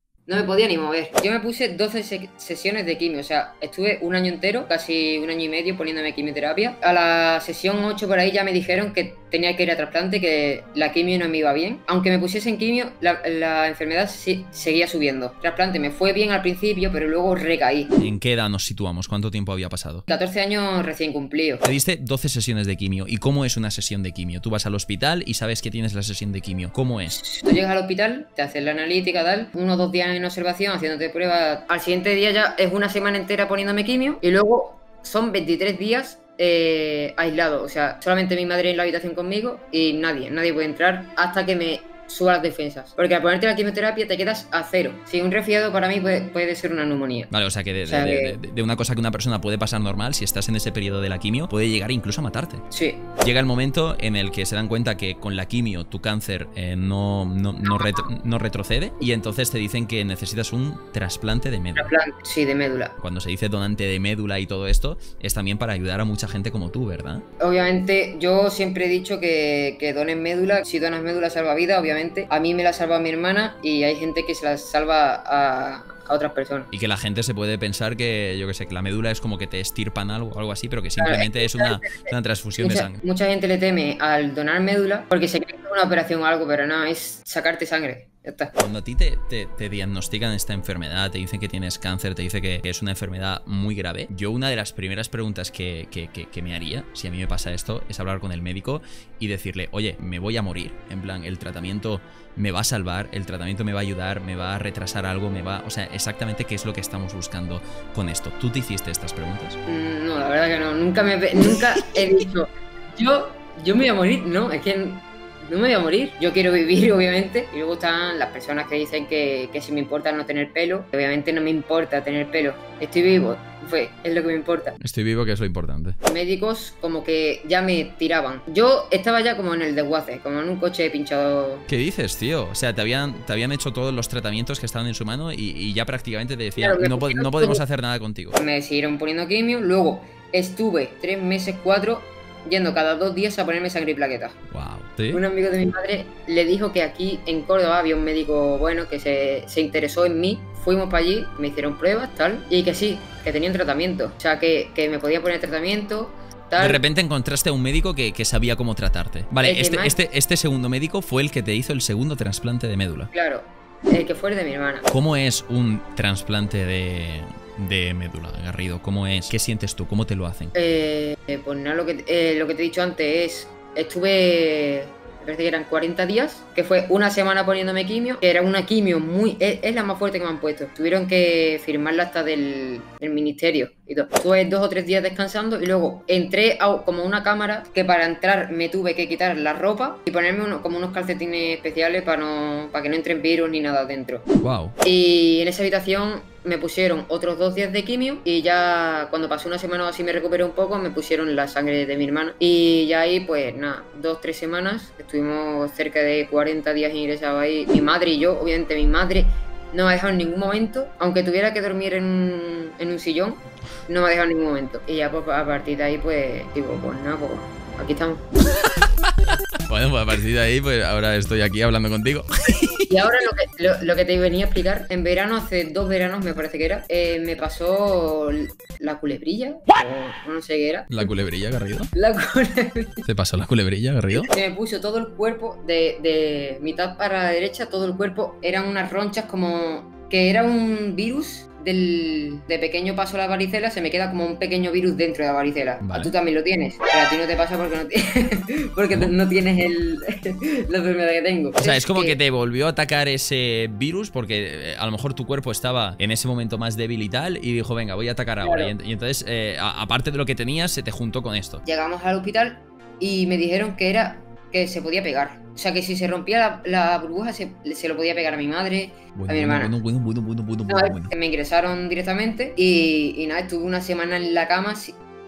No me podía ni mover. Yo me puse 12 se- sesiones de quimio. O sea, estuve un año entero, casi un año y medio poniéndome quimioterapia. A la sesión 8 por ahí ya me dijeron que tenía que ir a trasplante, que la quimio no me iba bien. Aunque me pusiesen quimio, la, la enfermedad sí- seguía subiendo. Trasplante me fue bien al principio, pero luego recaí. ¿En qué edad nos situamos? ¿Cuánto tiempo había pasado? 14 años recién cumplidos. Te diste 12 sesiones de quimio. ¿Y cómo es una sesión de quimio? Tú vas al hospital y sabes que tienes la sesión de quimio. ¿Cómo es? Tú llegas al hospital, te hacen la analítica, tal, uno o dos días en observación, haciéndote pruebas. Al siguiente día ya es una semana entera poniéndome quimio y luego son 23 días eh, aislado. O sea, solamente mi madre en la habitación conmigo y nadie, nadie puede entrar hasta que me suba las defensas. Porque al ponerte la quimioterapia te quedas a cero. Si un resfriado para mí puede, puede ser una neumonía. Vale, o sea que de, O sea de- que- de- de una cosa que una persona puede pasar normal, si estás en ese periodo de la quimio, puede llegar incluso a matarte. Sí, Llega el momento en el que se dan cuenta que con la quimio tu cáncer eh, no, no, no retro- no retrocede y entonces te dicen que necesitas un trasplante de médula. plan, sí, de médula. Cuando se dice donante de médula y todo esto, es también para ayudar a mucha gente como tú, ¿verdad? Obviamente, yo siempre he dicho que, que donen médula. Si donas médula, salva vida, obviamente. A mí me la salva mi hermana y hay gente que se la salva a, a otras personas. Y que la gente se puede pensar que, yo que sé, que la médula es como que te estirpan algo o algo así, pero que simplemente es una, una transfusión de sangre. mucha gente le teme al donar médula porque se cree que es una operación o algo, pero no, es sacarte sangre. Ya está. Cuando a ti te, te- te diagnostican esta enfermedad, te dicen que tienes cáncer, te dice que, que es una enfermedad muy grave, yo una de las primeras preguntas que, que- que- que me haría, si a mí me pasa esto, es hablar con el médico y decirle, oye, me voy a morir. En plan, el tratamiento me va a salvar, el tratamiento me va a ayudar, me va a retrasar algo, me va... O sea, exactamente qué es lo que estamos buscando con esto. ¿Tú te hiciste estas preguntas? Mm, No, la verdad que no. Nunca me nunca he dicho. Yo, yo me voy a morir. No, es que no me voy a morir. Yo quiero vivir, obviamente. Y luego están las personas que dicen que, que si me importa no tener pelo. Obviamente no me importa tener pelo. Estoy vivo. Fue, es lo que me importa. Estoy vivo, que es lo importante. Médicos como que ya me tiraban. Yo estaba ya como en el desguace, como en un coche pinchado. ¿Qué dices, tío? O sea, te habían, te habían hecho todos los tratamientos que estaban en su mano y, y ya prácticamente te decían, Claro, no, po- no podemos hacer nada contigo. Me siguieron poniendo quimio. Luego estuve tres meses, cuatro, yendo cada dos días a ponerme sangre y plaquetas. Wow. ¿Sí? Un amigo de mi madre le dijo que aquí en Córdoba había un médico bueno que se, se interesó en mí. Fuimos para allí, me hicieron pruebas, tal, y que sí, que tenían tratamiento. O sea, que, que me podía poner tratamiento, tal. De repente encontraste a un médico que, que sabía cómo tratarte. Vale, este, este, este segundo médico fue el que te hizo el segundo trasplante de médula. Claro, el que fue el de mi hermana. ¿Cómo es un trasplante de, de médula, Garrido? ¿Cómo es? ¿Qué sientes tú? ¿Cómo te lo hacen? Eh, pues nada, lo que, eh, lo que te he dicho antes es, estuve, me parece que eran 40 días, que fue una semana poniéndome quimio, que era una quimio muy, es, es la más fuerte que me han puesto. Tuvieron que firmarla hasta del, del ministerio y todo. Estuve dos o tres días descansando y luego entré a como una cámara que para entrar me tuve que quitar la ropa y ponerme uno- como unos calcetines especiales para, no, para que no entren virus ni nada dentro. Wow. Y en esa habitación me pusieron otros dos días de quimio y ya cuando pasó una semana o así me recuperé un poco, me pusieron la sangre de mi hermana. Y ya ahí, pues nada, dos, tres semanas, estuvimos cerca de 40 días ingresados ahí. Mi madre y yo, obviamente mi madre no me ha dejado en ningún momento, aunque tuviera que dormir en un, en un sillón, no me ha dejado en ningún momento. Y ya pues a partir de ahí, pues digo, pues nada, pues aquí estamos. Bueno, pues a partir de ahí, pues ahora estoy aquí hablando contigo. Y ahora lo que, lo, lo que te venía a explicar, en verano, hace dos veranos me parece que era, eh, me pasó la culebrilla, o no sé qué era. ¿La culebrilla, Garrido? La culebrilla. ¿Te pasó la culebrilla, Garrido? Se me puso todo el cuerpo, de, de mitad para la derecha, todo el cuerpo, eran unas ronchas como que era un virus del, de pequeño paso a la varicela, se me queda como un pequeño virus dentro de la varicela. Vale. Tú también lo tienes, pero a ti no te pasa porque no, porque no tienes el, la enfermedad que tengo. O sea, es como que te volvió a atacar ese virus porque eh, a lo mejor tu cuerpo estaba en ese momento más débil y tal y dijo, venga, voy a atacar ahora. Y, y entonces, eh, aparte de lo que tenías, se te juntó con esto. Llegamos al hospital y me dijeron que era que se podía pegar. O sea, que si se rompía la, la burbuja se, se lo podía pegar a mi madre, Bueno, a mi hermana. bueno, bueno, bueno, bueno, bueno, No, bueno, me ingresaron directamente y, y nada, estuve una semana en la cama, si-